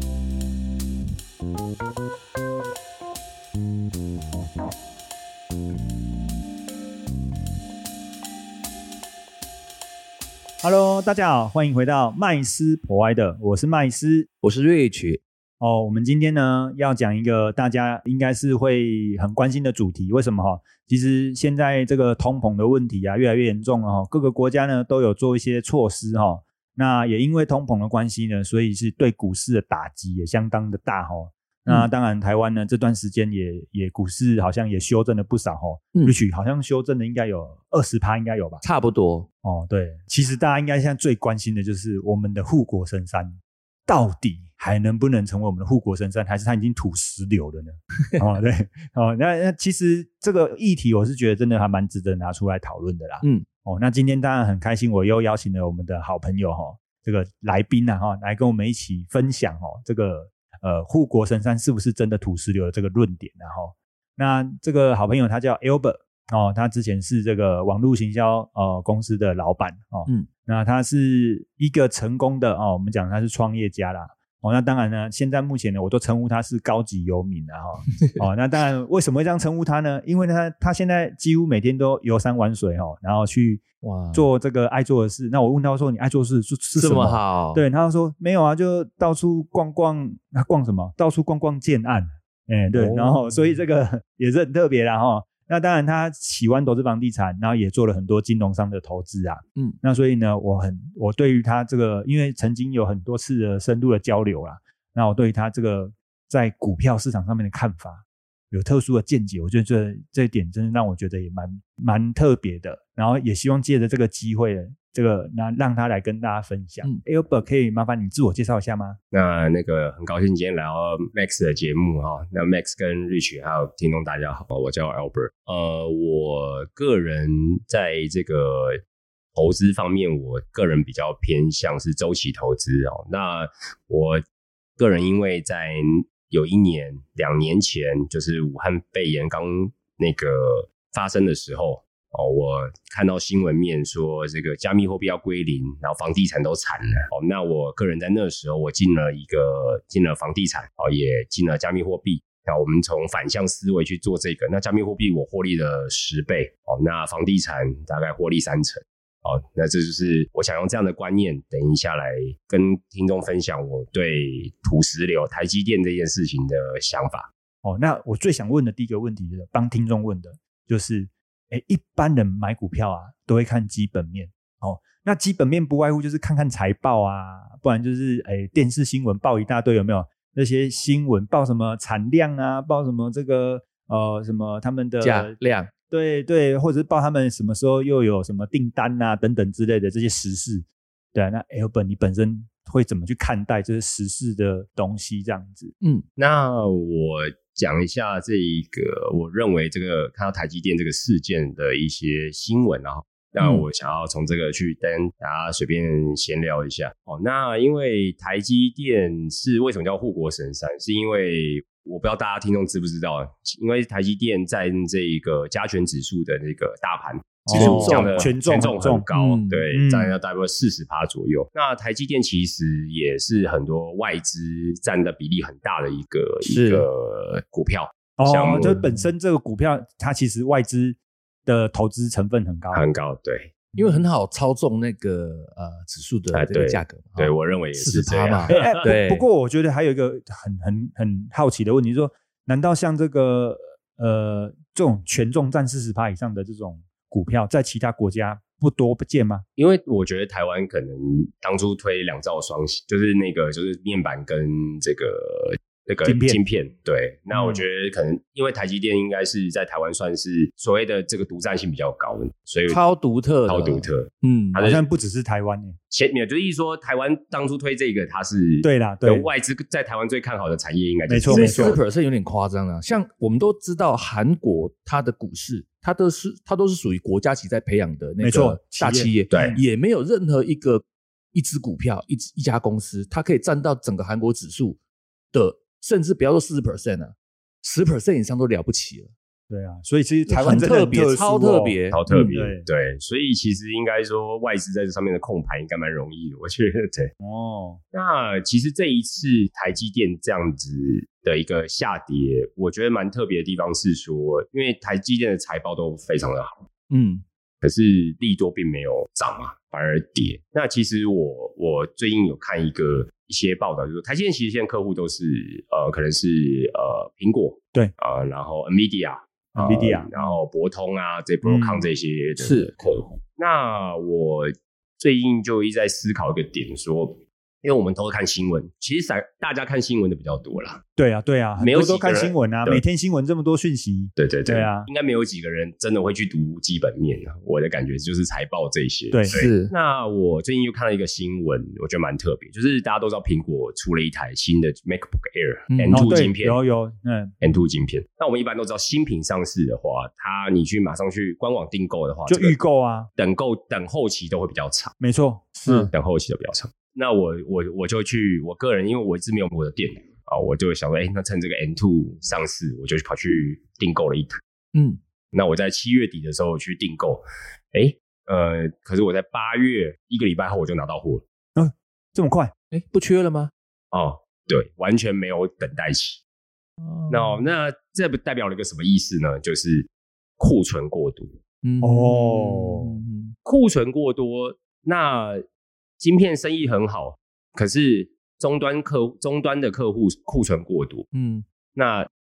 Hello，大家好，欢迎回到麦斯 Provider，我是麦斯。我是 Rich，哦，我们今天呢要讲一个大家应该是会很关心的主题，为什么哈？其实现在这个通膨的问题啊，越来越严重了哈，各个国家呢都有做一些措施哈。那也因为通膨的关系呢，所以是对股市的打击也相当的大哈。那当然，台湾呢这段时间也也股市好像也修正了不少哈、嗯 r i c h 好像修正的应该有二十趴，应该有吧？差不多。哦，对，其实大家应该现在最关心的就是我们的护国神山到底还能不能成为我们的护国神山，还是它已经土石流了呢？ 哦，对，哦，那那其实这个议题，我是觉得真的还蛮值得拿出来讨论的啦。嗯，哦，那今天当然很开心，我又邀请了我们的好朋友哈、这个来宾啊哈、来跟我们一起分享哦，这个呃护国神山是不是真的土石流的这个论点然、啊、后、那这个好朋友他叫 Albert 哦，他之前是这个网络行销呃公司的老板哦，嗯，那他是一个成功的哦，我们讲他是创业家啦。哦，那当然呢，现在目前呢，我都称呼他是高级游民了哈、哦。那当然，为什么会这样称呼他呢？因为呢他他现在几乎每天都游山玩水哦，然后去哇做这个爱做的事。那我问他说：“你爱做的事是是什啊这么？”么好，，对，他就说没有啊，就到处逛逛，啊、逛什么？到处逛逛建案，哎、对，哦然后所以这个 也是很特别啦哈。那当然，他喜欢投资房地产，然后也做了很多金融上的投资啊。嗯，那所以呢，我很我对于他这个，因为曾经有很多次的深入的交流啦，那我对于他这个在股票市场上面的看法有特殊的见解，我觉得这这一点真的让我觉得也蛮蛮特别的。然后也希望借着这个机会，这个那让他来跟大家分享。哎嗯 Albert，可以麻烦你自我介绍一下吗？那那个很高兴今天来到 Max 的节目哈、那 Max 跟 Rich 还有听众大家好，我叫 Albert。呃，我个人在这个投资方面，我个人比较偏向是周期投资哦。那我个人因为在有一年、两年前，就是武汉肺炎刚那个发生的时候，哦，我看到新闻面说这个加密货币要归零，然后房地产都惨了。哦，那我个人在那时候我进了一个进了房地产，哦，也进了加密货币。那我们从反向思维去做这个，那加密货币我获利了十倍，哦，那房地产大概获利三成。哦，那这就是我想用这样的观念，等一下来跟听众分享我对土石流、台积电这件事情的想法。哦，那我最想问的第一个问题是帮听众问的，就是，哎，一般人买股票啊，都会看基本面。哦，那基本面不外乎就是看看财报啊，不然就是哎电视新闻报一大堆，有没有？那些新闻报什么产量啊，报什么这个呃什么他们的价量，对对，或者是报他们什么时候又有什么订单啊等等之类的这些时事。对啊，那 L 本你本身会怎么去看待这些时事的东西？这样子，嗯，那我讲一下这一个，我认为这个看到台积电这个事件的一些新闻啊。那我想要从这个去跟大家随便闲聊一下哦。那因为台积电是为什么叫护国神山，是因为我不知道大家听众知不知道，因为台积电在这一个加权指数的那个大盘指数哦这样的权重重很重很高，嗯对，嗯占要大概四十趴左右。那台积电其实也是很多外资占的比例很大的一个是一个股票，项哦目，就是本身这个股票它其实外资的投资成分很高，很高。对，因为很好操纵那个呃指数的哎这个对价格嘛，啊对我认为也是40%这样嘛，哎哎不对不过我觉得还有一个很很很好奇的问题，就是说难道像这个呃这种权重占四十趴以上的这种股票，在其他国家不多不见吗？因为我觉得台湾可能当初推两兆双，就是那个就是面板跟这个那个晶片嗯对。那我觉得可能因为台积电应该是在台湾算是所谓的这个独占性比较高，所以超独特的超独特。嗯，它好的像不只是台湾欸耶前面就是说，台湾当初推这个，它是对啦对外资在台湾最看好的产业，应该就没是错没这错个四十 percent 有点夸张了。像我们都知道，韩国它的股市，它都是它都是属于国家级在培养的那没错个大企业业，对也没有任何一个一只股票、一只一家公司，它可以占到整个韩国指数的，甚至不要说四十 percent 啊，十 percent 以上都了不起了。对啊，所以其实台湾很真的特很别，殊超哦特别，好特别、嗯对，所以其实应该说外资在这上面的控盘应该蛮容易的，我觉得对。哦，那其实这一次台积电这样子的一个下跌，我觉得蛮特别的地方是说，因为台积电的财报都非常的好，嗯，可是利多并没有涨嘛，反而跌。那其实我我最近有看一个一些报道，就是台积电其实现在客户都是呃，可能是呃苹果对啊、呃然后 NVIDIA 呃、 NVIDIA 嗯然后博通啊，这 Broadcom 这些的是客户。那我最近就一直在思考一个点说。因为我们都看新闻，其实大大家看新闻的比较多啦。对啊，对啊，很没有多都几个看人新闻啊，对每天新闻这么多讯息，对对对啊应该没有几个人真的会去读基本面啊。我的感觉就是财报这些。对是，那我最近又看了一个新闻，我觉得蛮特别，就是大家都知道苹果出了一台新的 MacBook Air 嗯 N 然后 two 哦对晶，片、有有，嗯， N two 晶片。那我们一般都知道，新品上市的话，它你去马上去官网订购的话，就这个预购啊，等购等后期都会比较长，没错，嗯等后期都比较长。那我我我就去，我个人因为我一直没有我的电脑啊，我就想说，哎，那趁这个 N two 上市，我就跑去订购了一台。嗯，那我在七月底的时候去订购，哎，呃，可是我在八月一个礼拜后我就拿到货了。这么快，哎，不缺了吗？哦，对，哦完全没有等待期。那、那这不代表了一个什么意思呢？就是库存过多，嗯哦嗯库存过多，那晶片生意很好，可是终端客终端的客户库存过多，嗯，那